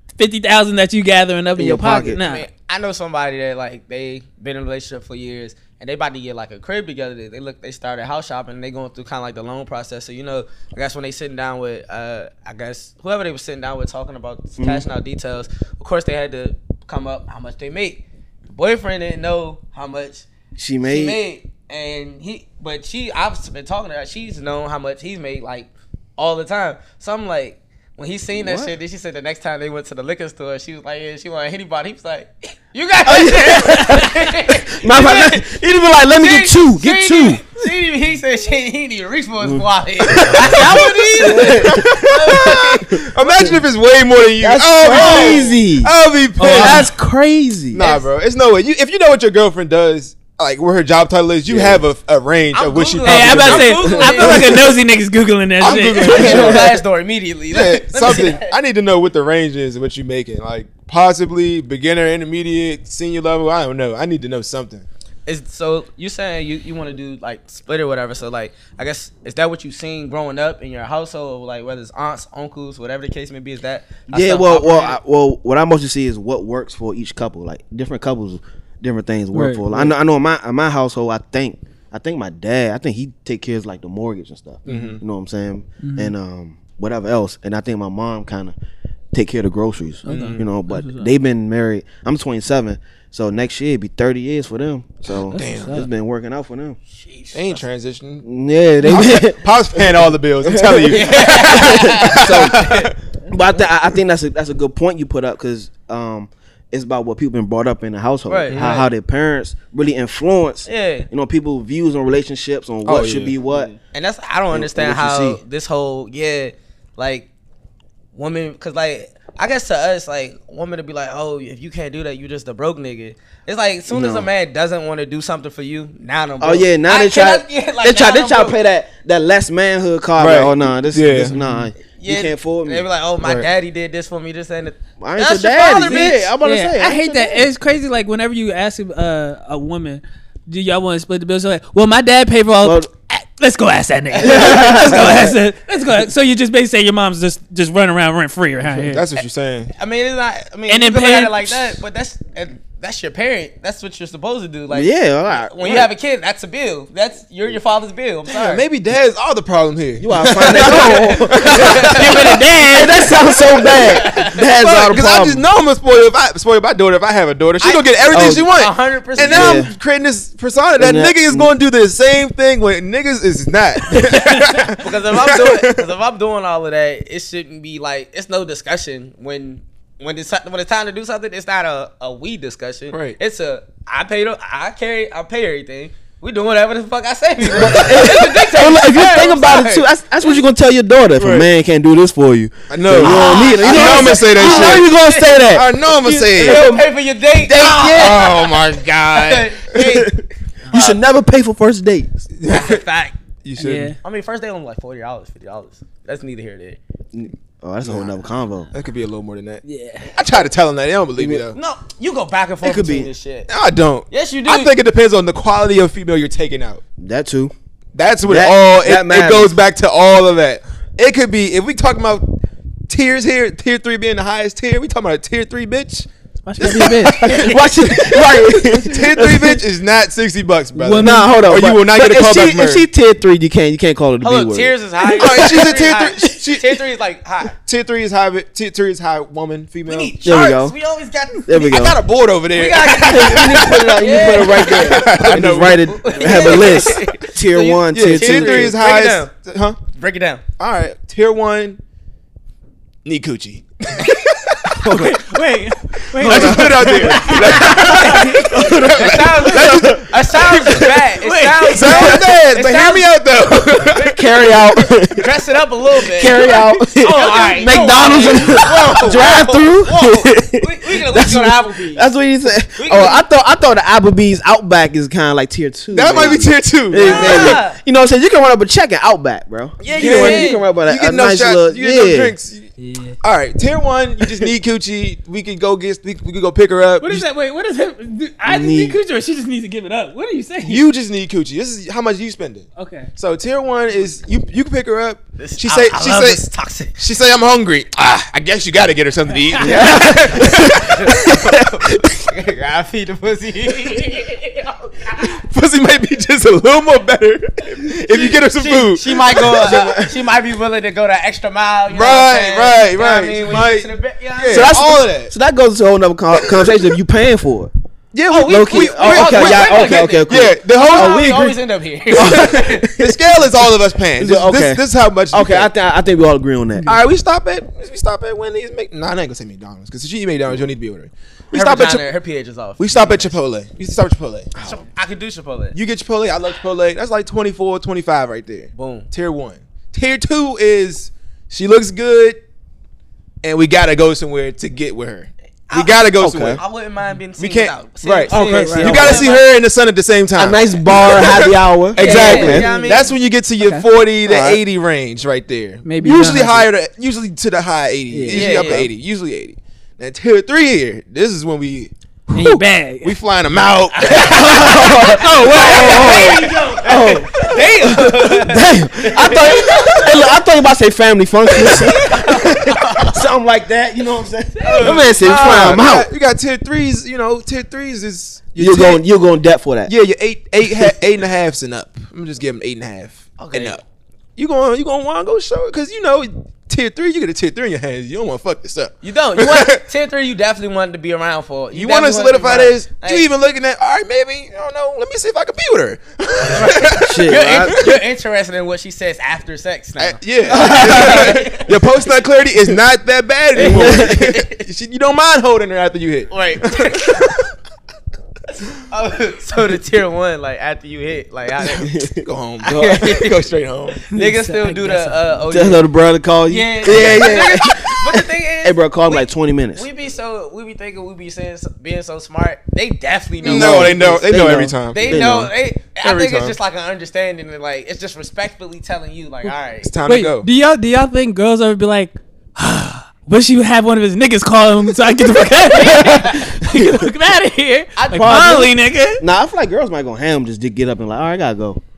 fifty thousand that you gathering up in, your, your pocket. pocket. Nah, I mean, I know somebody that like they been in a relationship for years and they about to get like a crib together. They, they look, they started house shopping. and They going through kind of like the loan process. So you know, I guess when they sitting down with, uh, I guess whoever they were sitting down with talking about cashing out details. Of course, they had to come up how much they make. Boyfriend didn't know how much She she made. made, and he, but she, I've been talking to her. She's known how much he's made like all the time. So I'm like. When he seen that What? shit, then she said the next time they went to the liquor store, she was like, "Yeah, she want to hit anybody." He was like, "You got that shit." Oh, My, my, he'd be like, "Let me get She- two, she get ain't two. even- She ain't even, he said she ain't, he ain't even reach for his wallet. I said, "I wouldn't either." Imagine if it's way more than you. That's I'll be- crazy. I'll be pissed. That's crazy. nah, bro. It's no way. You, if you know what your girlfriend does, like where her job title is, you have a, a range I'm of what she Googling. probably. hey, I'm about to say. I'm I feel like a nosy nigga's googling that I'm shit. Googling. I hit on Glassdoor immediately. Yeah, Let me see something. that. I need to know what the range is, of what you making, like possibly beginner, intermediate, senior level. I don't know. I need to know something. Is so you saying you, you want to do like split or whatever? So like I guess is that what you seen growing up in your household? Like whether it's aunts, uncles, whatever the case may be, is that how Yeah, stuff well, well, I, operated? well. What I mostly see is what works for each couple. Like different couples, different things work Right, for. I know, I know. In my in my household, I think, I think my dad, I think he take care of like the mortgage and stuff. You know what I'm saying? And um, whatever else. And I think my mom kind of take care of the groceries. You know, but they've been married. I'm 27, so next year it'd be 30 years for them. So damn, it's been working out for them. They ain't transitioning. Yeah, they. Pop's paying all the bills. I'm telling you. so, but I, th- I think that's a that's a good point you put up because um, it's about what people been brought up in the household, Right, how, right. how their parents really influence, Yeah. you know, people views on relationships on what should Oh, yeah. be what. And that's I don't understand what you how see. this whole yeah, like woman, cause like I guess to us like woman to be like, oh, if you can't do that, you just a broke nigga. It's like as soon as No. a man doesn't want to do something for you, now them. Oh yeah, now they try, they try, they try to play that. that that less manhood card. like, Right. oh nah, this, Yeah. this nah, you can't fool me. They be like, oh, my Right. daddy did this for me. This and the, I ain't your your daddy. father, yeah, bitch. I'm about to Yeah, say. I hate that. It's crazy. Like whenever you ask uh, a woman, "Do y'all want to split the bill?" So like, "Well, my dad paid for all." Well- Ah, Let's go ask that nigga. Let's go ask that. Let's go. Ask. So you just basically say your mom's just just running around rent free around here. That's what you're saying. I mean, it's not. I mean, And you then can look at parents- it like that, but that's and that's your parent. That's what you're supposed to do. Like Yeah, all right. oh, when you have a kid, that's a bill. That's you're your father's bill. I'm sorry. Maybe dads are the problem here. You are financial. dad. that sounds so bad. That's not a Because I problem. just know I'm gonna spoil if I spoil my daughter if I have a daughter. She I- gonna get everything Oh, she wants. a hundred And percent. now Yeah. I'm creating this persona that And that- nigga is gonna do the same thing when niggas is not. Because if I'm doing, because if I'm doing all of that, it shouldn't be like it's no discussion when when it's ti- when it's time to do something. It's not a a we discussion. Right. It's a I paid. a- I carry. I pay everything. We doing whatever the fuck I say. we doing. it's a dictator. Well, look, if you Hey, think I'm about it sorry. too, that's, that's what you're gonna tell your daughter. If a Right. man can't do this for you, I know. then you don't need it. You I know what I'm gonna say that You know shit. you gonna say I that. know I'm gonna say You it. don't pay for your date. Oh my god. You should never pay for first dates. that's a fact. You should. yeah. not I mean, first day only like forty dollars, fifty dollars. That's neither here nor there. Oh, that's a whole nother convo. That could be a little more than that. Yeah. I try to tell them that they don't believe me though. No, you go back and forth could between be. this shit. No, I don't. Yes, you do. I think it depends on the quality of female you're taking out. That too. That's what That- that it all it, it matters. goes back to all of that. It could be if we talking about tiers here, tier three being the highest tier. We talking about a tier three bitch. Why should I be a bitch? Watch it. Right. tier three bitch is not sixty bucks, brother. Well, Nah, hold on. Or you but- will not but get a if call she, back If murder. she tier three, you can't you can't call her the B Hello, word. tears is high. Alright, she's a tier high. three- she- Tier three is like high. tier three is high. bi- Tier three is high. Woman, female. We need There we charts. go. We, always got. There we I go. got a board over there. We gotta you get- put it out. You Yeah. put it right there. I And know. just write it. Have a list. Tier So you- one, yeah, tier, tier two. three is Break it highest. Huh? Break it down. All right. Tier one. Need coochie. wait, wait. I just put it out It sounds, it sounds bad. It sounds bad. there. It But hear sounds- me out though. Carry out. Dress it up a little bit. Carry out. all right. McDonald's and drive Whoa. through. We, we can at least go to Applebee's. That's what he said. We Oh, can- I thought I thought the Applebee's Outback is kind of like tier two. that might be maybe. tier two. Yeah, yeah, yeah. Ah. You know what I'm saying? You can run up a check at Outback, bro. Yeah, you, you can, run, can. you can run up a, You a get no nice shots. little. you yeah. get no drinks. Yeah. All right, tier one. You just need coochie. We could go get. We could go pick her up. What You is that? Wait, what is that? Dude, I just Need- need Coochie or she just needs to give it up. What are you saying? You just need coochie. This is how much you spending. okay. So tier one is you. You can pick her up. This- She I- say. I she love say. this toxic. She say I'm hungry. Ah, I guess you gotta get her something to eat. I feed the pussy. Pussy might be just a little more better if you get her some she, food. she might go. Uh, she might be willing to go that extra mile. You know what Right, I'm saying? right, You know what right. I mean, when Might- you get to the bed, you know what I Yeah, mean? So that's all of that. So that goes to a whole nother con- conversation if you paying for it. Yeah, oh, Low key. Oh, okay, yeah, okay, okay, cool. Yeah, the whole Oh, we we agree. always end up here. the scale is all of us paying. This, Okay. this, this is how much. you Okay, pay. I, th- I think we all agree on that. All right, we stop at we stop at Wendy's. Make, nah, I ain't gonna say McDonald's because if she eat McDonald's, you don't need to be ordering. We her, stop at vagina, Chip- her pH is off. we stop at Chipotle. We stop at Oh. Chipotle. I could do Chipotle. You get Chipotle. I love Chipotle. That's like 24, 25 right there. Boom. Tier one. Tier two is she looks good, and we gotta go somewhere to get with her. We I- gotta go Okay. somewhere. I wouldn't mind being seen We can't. without. Seen- right. seen- Okay, seen- right. You gotta seen- see her and the sun at the same time. A nice bar happy hour. Exactly. Yeah, you know what I mean? That's when you get to your 40 to Alright. 80 range right there. Maybe usually not. higher to usually to the high 80. usually Yeah, up to yeah. 80. Usually 80. Now tier 3 here. This is when we And you bag. we flying them out. Oh, wow. There you go. Oh, damn. Oh, damn. I thought, hey, look, I thought you about to say family functions. Something like that. You know what I'm saying? That man said, fine, Ah, I'm you out. got- You got tier 3s, you know, tier 3s is your You're tier- going, you're going depth for that. Yeah, your eight eight ha- eight and a halves and up. I'm gonna just give them eight and a half Okay. and up. you going you going want to go show it because you know tier three, you get a tier three in your hands. You don't want to fuck this up. You don't. You want tier three. You definitely wanted to be around for. You want to definitely wanted solidify be around. this? Like, You even looking at all right, maybe I don't know. Let me see if I can be with her. Shit, You're, I- in- you're interested in what she says after sex now. Uh, yeah, your post nut clarity is not that bad anymore. She- you don't mind holding her after you hit. Right. Oh, so the tier one, like after you hit, like I, Go home. Go, go straight home. niggas still do the uh, oh Tell another brother to call you. yeah, Yeah, yeah. but the thing is, Hey, bro, call me like 20 minutes. we be so we be thinking we be saying being so smart. They definitely know. No, they know. They They know know. every time. They, They know. know. They, I Every think it's time. just like an understanding. That, like it's just respectfully telling you, like, all right, It's time to Wait, go. do y'all do y'all think girls ever be like, "Ah, wish you had one of his niggas call him so I can get the fuck out of here? Get the fuck out of here. I'd Like, probably- finally, nigga. Nah, I feel like girls might go ham just to get up and like, all right, I gotta go.